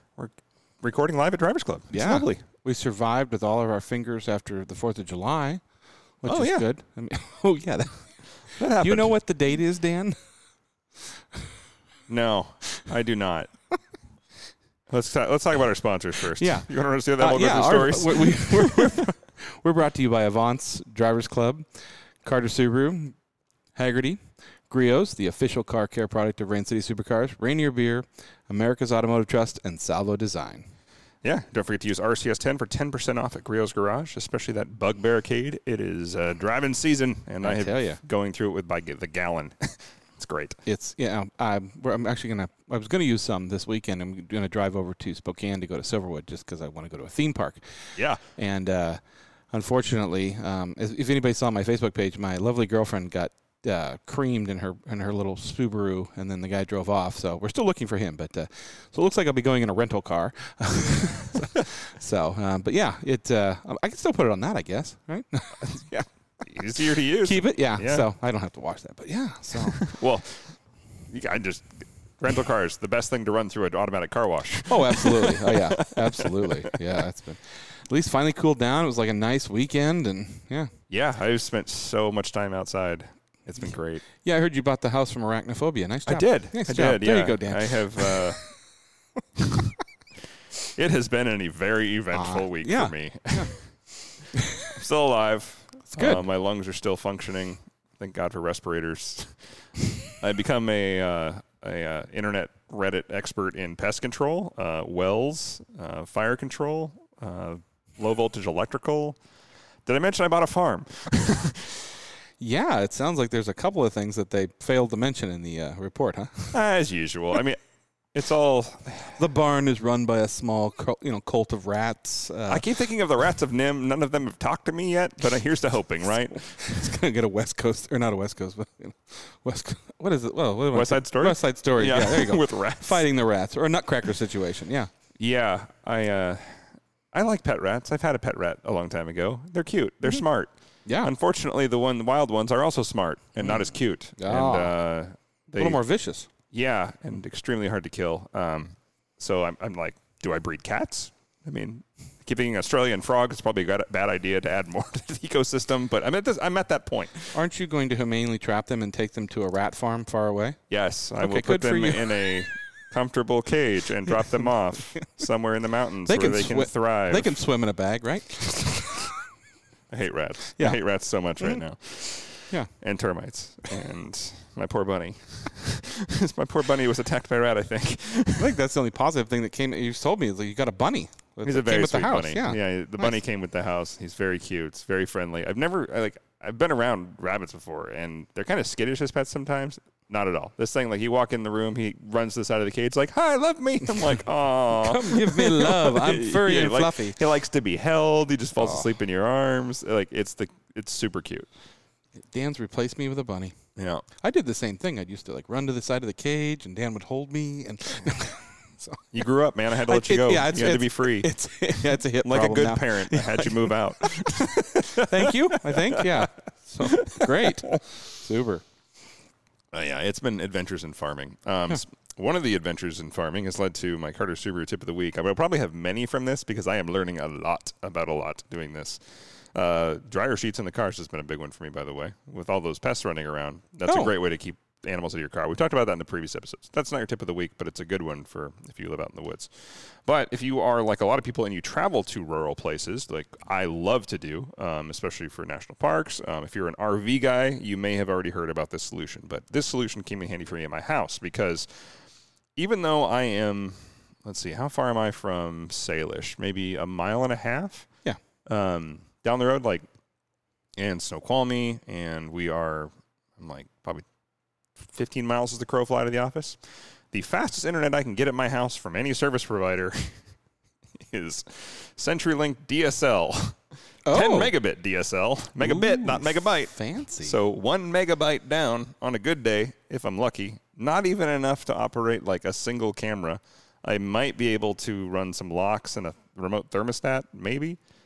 We're recording live at Drivers Club. It's Yeah. lovely. We survived with all of our fingers after the 4th of July, which Oh, is yeah. good. I mean, oh, yeah. That, That happened. you know what the date is, Dan? No, I do not. let's talk, let's talk about our sponsors first. Yeah. Uh, you want to see that little bit yeah, of our- stories? we- we- we're, we're, we're brought to you by Avance Drivers Club, Carter Subaru, Haggerty, Griots, the official car care product of Rain City Supercars, Rainier Beer, America's Automotive Trust, and Salvo Design. yeah, don't forget to use RCS10 for 10% off at Griot's Garage, especially that bug barricade. It is uh, driving season, and I, I have tell ya. going through it with by the gallon. it's great. It's yeah. I'm, we're- I'm actually gonna. I was gonna use some this weekend. I'm gonna drive over to Spokane to go to Silverwood just because I want to go to a theme park. Yeah, And uh, unfortunately, um, if if anybody saw my Facebook page, my lovely girlfriend got uh, creamed in her in her little Subaru, and then the guy drove off. So we're still looking for him. But uh, so it looks like I'll be going in a rental car. so, um, but yeah, it. Uh, I can still put it on that, I guess. Right? yeah, easier to use. Keep it. Yeah. Yeah. So I don't have to wash that. But yeah. So well, you, I just rental cars the best thing to run through an automatic car wash. Oh, absolutely. Oh, yeah, absolutely. Yeah, it's been at least finally cooled down. It was like a nice weekend, and yeah, Yeah, I've spent so much time outside. It's been great. yeah. I heard you bought the house from arachnophobia. Nice I job. did. Nice I job. did. there yeah. you go, Dan. I have. Uh, it has been a very eventful Uh, week yeah. for me. I'm still alive. It's good. my lungs are still functioning. Thank God for respirators. I become a uh, a uh, internet Reddit expert in pest control, uh, wells, uh, fire control, uh, low voltage electrical. Did I mention I bought a farm? yeah, it sounds like there's a couple of things that they failed to mention in the uh, report, huh? As usual. I mean, it's all The barn is run by a small, cul- you know, cult of rats. Uh, I keep thinking of the rats of Nim. None of them have talked to me yet, but uh, here's to hoping, right? it's gonna get a West Coast or not a West Coast, but you know, West. Co- What is it? Well, what am I West saying? Side Story? West Side Story. Yeah, there you go. With rats. Fighting the rats or a nutcracker situation. Yeah. Yeah, I uh, I like pet rats. I've had a pet rat a long time ago. They're cute. They're Mm-hmm. smart. Yeah. Unfortunately, the one the wild ones are also smart and not as cute. Ah. And uh, a they, little more vicious. Yeah, and extremely hard to kill. Um, so I'm, I'm like, do I breed cats? I mean, keeping an Australian frog is probably a bad- bad idea to add more to the ecosystem. But I'm at this. I'm at that point. Aren't you going to humanely trap them and take them to a rat farm far away? Yes, I Okay, will put good for them you. in a comfortable cage and drop them off somewhere in the mountains where they can swi- thrive. They can swim in a bag, right? I hate rats. Yeah. Mm. I hate rats so much right now. Yeah. And termites. And my poor bunny. my poor bunny was attacked by a rat, I think. I think that's the only positive thing that came. You told me is like you got a bunny. that He's a came very with sweet the house. bunny. Yeah. the bunny came with the house. He's very cute. It's very friendly. I've never I, like I've been around rabbits before, and they're kind of skittish as pets sometimes. Not at all. This thing, like you walk in the room, he runs to the side of the cage, like "Hi, love me." I'm like, "Aw, Come give me love. I'm furry Yeah, and like, fluffy. Oh. He likes to be held. He just falls Aw. asleep in your arms. Like it's the it's super cute. Dan's replaced me with a bunny. Yeah. I did the same thing. I used to like run to the side of the cage, and Dan would hold me, and so You grew up, man. I had to I- let you it- go. yeah, it's- you had to it's- be free. it's yeah, it's a hit. Like a problem good now. parent, I had you move out. Thank you. I think yeah. So great, super. Uh, yeah, it's been adventures in farming. Um, s- One of the adventures in farming has led to my Carter Subaru tip of the week. I will probably have many from this because I am learning a lot about a lot doing this. Uh, dryer sheets in the cars has been a big one for me, by the way. With all those pests running around, that's a Oh. great way to keep animals out of your car. We've talked about that in the previous episodes. That's not your tip of the week, but it's a good one for if you live out in the woods. But if you are like a lot of people and you travel to rural places, like I love to do, um, especially for national parks, um, if you're an RV guy, you may have already heard about this solution. But this solution came in handy for me at my house because even though I am, let's see, how far am I from Salish? Maybe a mile and a half? Yeah. Um, down the road, like, and Snoqualmie, and we are, I'm like, probably 15 miles as the crow fly to the office. The fastest internet I can get at my house from any service provider is CenturyLink DSL. 10 Oh. megabit DSL. Megabit, Ooh, not megabyte. Fancy. So one megabyte down on a good day, if I'm lucky, not even enough to operate like a single camera. I might be able to run some locks and a remote thermostat, maybe.